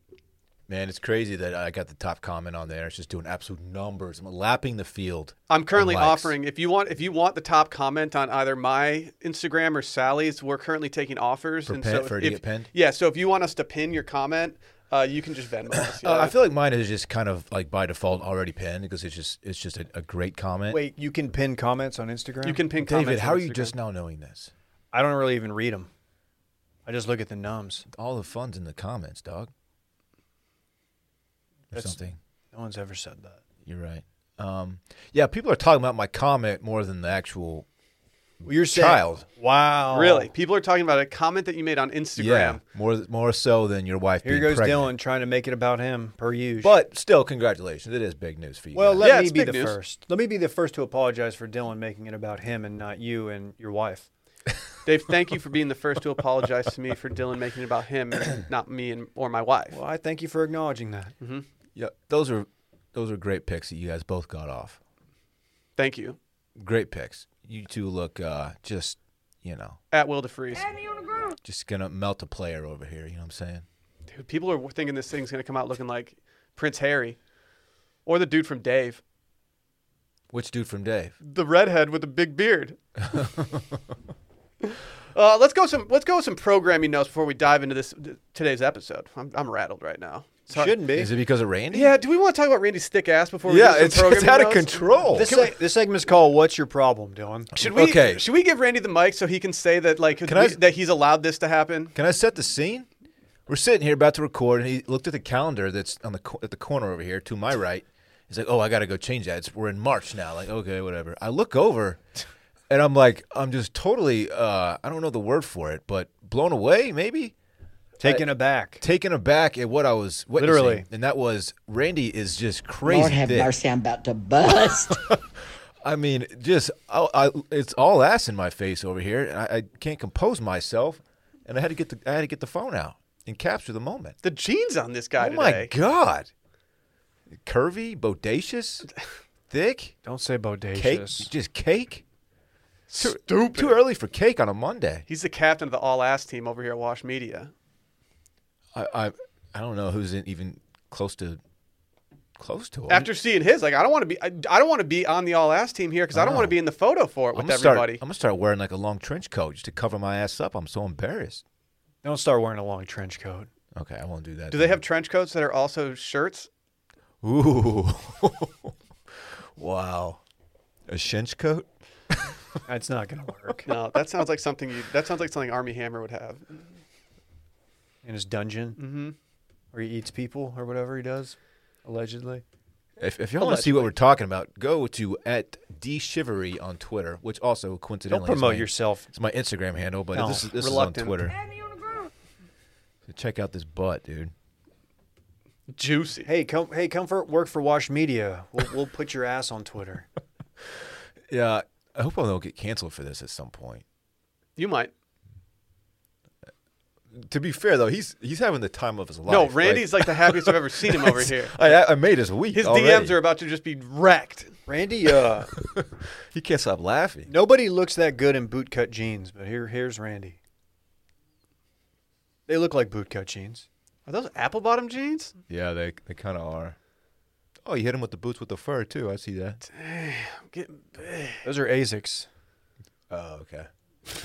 Man, it's crazy that I got the top comment on there. It's just doing absolute numbers. I'm lapping the field. I'm currently Likes. offering if you want if you want the top comment on either my Instagram or Sally's, we're currently taking offers. For and pin- so for it to if, get pinned? Yeah, so if you want us to pin your comment, uh, you can just Venmo us. Uh, yeah. I feel like mine is just kind of like by default already pinned because it's just it's just a, a great comment. Wait, you can pin comments on Instagram. you can pin David, comments. how on are you Instagram. just now knowing this? I don't really even read them. I just look at the numbs. All the fun's in the comments, dog. Or That's- something. No one's ever said that. You're right. Um, yeah, people are talking about my comment more than the actual. Well, you're saying, Child. Wow. really? People are talking about a comment that you made on Instagram. Yeah, more more so than your wife. Here being goes pregnant. Dylan trying to make it about him per usual. But still, congratulations. It is big news for you. well, guys. let Yeah, me it's be big the news. first. Let me be the first to apologize for Dylan making it about him and not you and your wife. Dave, thank you for being the first to apologize to me for Dylan making it about him and not me and or my wife. Well, I thank you for acknowledging that. yeah, those are those are great picks that you guys both got off. Thank you. Great picks. You two look uh, just you know At Will DeFreeze. just gonna melt a player over here. You know what I'm saying? Dude, people are thinking this thing's going to come out looking like Prince Harry or the dude from Dave, Which dude from Dave? the redhead with the big beard. uh, let's go some let's go with some programming notes before we dive into this th- today's episode. I'm, I'm rattled right now. Sorry. Uh, Shouldn't be. Is it because of Randy? Yeah, do we want to talk about Randy's thick ass before we do yeah, some it's, programming it's out of notes? control. This, seg- this segment's called "What's Your Problem," Dylan. Should we Okay. should we give Randy the mic so he can say that like I we- s- that he's allowed this to happen? Can I set the scene? We're sitting here about to record, and he looked at the calendar that's on the co- at the corner over here to my right. He's like, "Oh, I gotta go change that. It's, we're in March now." Like, okay, whatever. I look over, and I'm like, I'm just totally, uh, I don't know the word for it, but blown away, maybe Taken aback. taken aback at what I was witnessing. Literally. and that was Randy is just crazy. Lord have thick. mercy, I'm about to bust. I mean, just I, I, it's all ass in my face over here, and I, I can't compose myself. And I had to get the I had to get the phone out and capture the moment. The jeans on this guy Oh today. my god! Curvy, bodacious, thick, Don't say bodacious. cake, just cake. Stupid. Too early for cake on a Monday. He's the captain of the all ass team over here at Wash Media. I I, I don't know who's in, even close to close to him. After seeing his, like, I don't want to be, I, I don't want to be on the all ass team here because I don't want to be in the photo for it I'm with gonna start. everybody. I'm gonna start wearing like a long trench coat just to cover my ass up. I'm so embarrassed. Don't start wearing a long trench coat. Okay, I won't do that. Do they have trench coats that are also shirts? Ooh, wow, a shinch coat. It's not gonna work. No, that sounds like something. You, that sounds like something Army Hammer would have. In his dungeon, mm-hmm. where he eats people or whatever he does, allegedly. If, if y'all want to see what we're talking about, go to at dshivery on Twitter, which also coincidentally Don't is promote my- yourself. It's my Instagram handle, but No, this is this is on reluctant. Twitter. So check out this butt, dude. Juicy. Hey, come, hey, come for work for Wash Media. We'll, we'll put your ass on Twitter. Yeah, I hope I don't get canceled for this at some point. You might. To be fair though, he's he's having the time of his life. No, Randy's like the happiest I've ever seen him over here. I, I made his week. His already. DMs are about to just be wrecked. Randy, uh, He can't stop laughing. nobody looks that good in bootcut jeans, but here, here's Randy. They look like bootcut jeans. Are those apple bottom jeans? Yeah, they they kind of are. Oh, you hit him with the boots with the fur too. I see that. I'm getting big. Those are Asics. Oh, okay.